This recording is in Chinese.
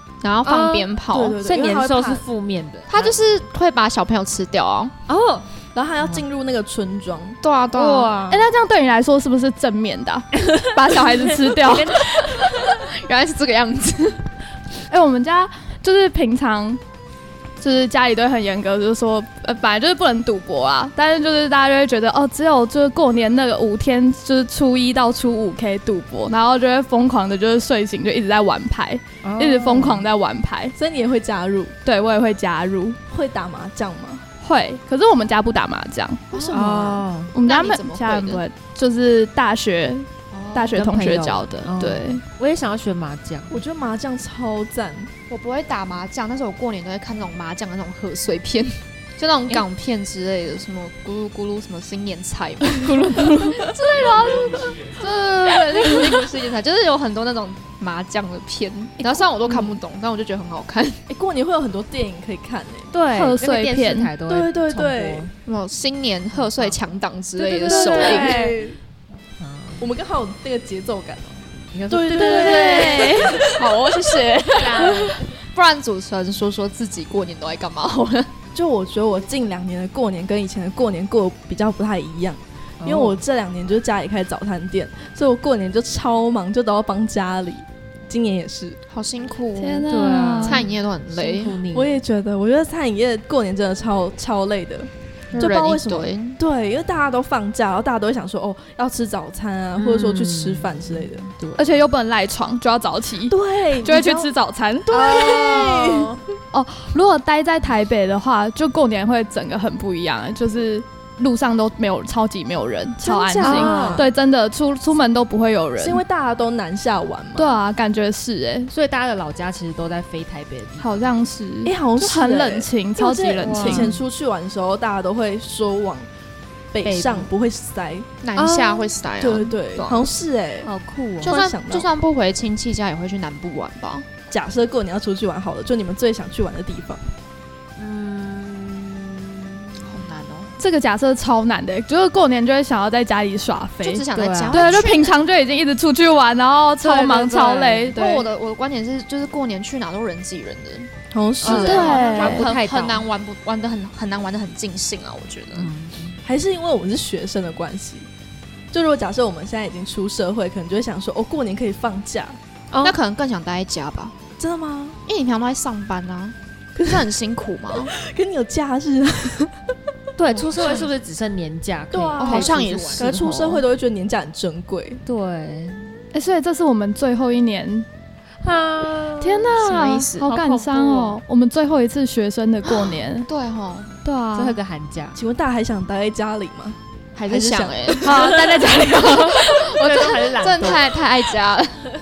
然后放哦鞭炮对。对对，所以因为它会年兽怕是负面的，他就是会把小朋友吃掉啊！哦，然后还要进入那个村庄，对啊，对啊，哇哎，，那这样对你来说是不是正面的啊？把小孩子吃掉？原来是这个样子。哎、我们家就是平常就是家里都会很严格，就是说呃，本来就是不能赌博啊，但是就是大家就会觉得哦，只有就是过年那个五天，就是初一到初五可以赌博，然后就会疯狂的，就是睡醒就一直在玩牌，哦一直疯狂在玩牌。所以你也会加入，对我也会加入，会打麻将吗？会，可是我们家不打麻将，为什么啊？哦，我们那家你没怎么家会人的哦不会，就是大学大学跟同朋学友教的，哦对。我也想要学麻将，我觉得麻将超赞，我不会打麻将，但是我过年都会看那种麻将的那种贺岁片，就那种港片之类的，什么咕噜咕噜，什么新年菜嘛，咕噜咕噜之类的啊。对对对对，那个新年菜就是有很多那种麻将的片，然后虽然我都看不懂，但我就觉得很好看。哎，过年会有很多电影可以看诶。对贺那个岁电视片台都会对对重对播什么新年贺岁强档之类的对首对映，对对啊嗯我们刚好有那个节奏感哦。应该说对对对对，好哦，谢谢。不然主持人说说自己过年都在干嘛好了。就我觉得我近两年的过年跟以前的过年过得比较不太一样，因为哦我这两年就是家里开早餐店，所以我过年就超忙，就都要帮家里。今年也是，好辛苦、天哦，哪！对啊餐饮业都很辛累，苦嗯你，我也觉得，我觉得餐饮业过年真的超超累的。就就不知道为什么人一堆对，因为大家都放假，然后大家都会想说，哦，要吃早餐啊，或者说去嗯吃饭之类的。对，而且又不能赖床，就要早起，对，就会你知道去吃。哦早餐。对，如果待在台北的话，就过年会整个很不一样，就是路上都没有，超级没有人，超安真假静。的对，真的出出门都不会有人是。因为大家都南下玩嘛。对啊，感觉是哎、所以大家的老家其实都在飞台北的地方，好像是，哎，好像就是很欸冷清，因为超我记级得冷以前清。出去玩的时候，大家都会说往北北上部不会塞。啊南下会 style，、对对，懂好像是哎。好酷哦就突然想算到就算不回亲戚家，也会去南部玩吧。假设过年要出去玩好了，就你们最想去玩的地方。好难哦，这个假设超难的、欸就是过年就会想要在家里耍就飞只。想在家。对，啊就平常就已经一直出去玩，然后超忙对对对超累。不过对我，的我的观点是，就是过年去哪都人挤人的，好像是嗯欸玩不很太到很难玩不玩的很很难玩的很尽兴啊，我觉得。嗯，还是因为我们是学生的关系。就如果假设我们现在已经出社会，可能就会想说，哦，过年可以放假，那可能更想待在家吧，真的吗？ 因为你平常都在上班啊，不是很辛苦吗？可是你有假日啊，对，出社会是不是只剩年假可 以？对啊可以好哦像出去也玩是可能出社会都会觉得年假很珍贵。对哎、所以这是我们最后一年啊，天什么呐意，思，好好感恐伤怖哦！我们最后一次学生的过年 对吼，对啊最后一个寒假，请问大家还想待在家里吗？还还是是想想哎、好待在家 里。 我真这个很的懒真的惰太太爱家了。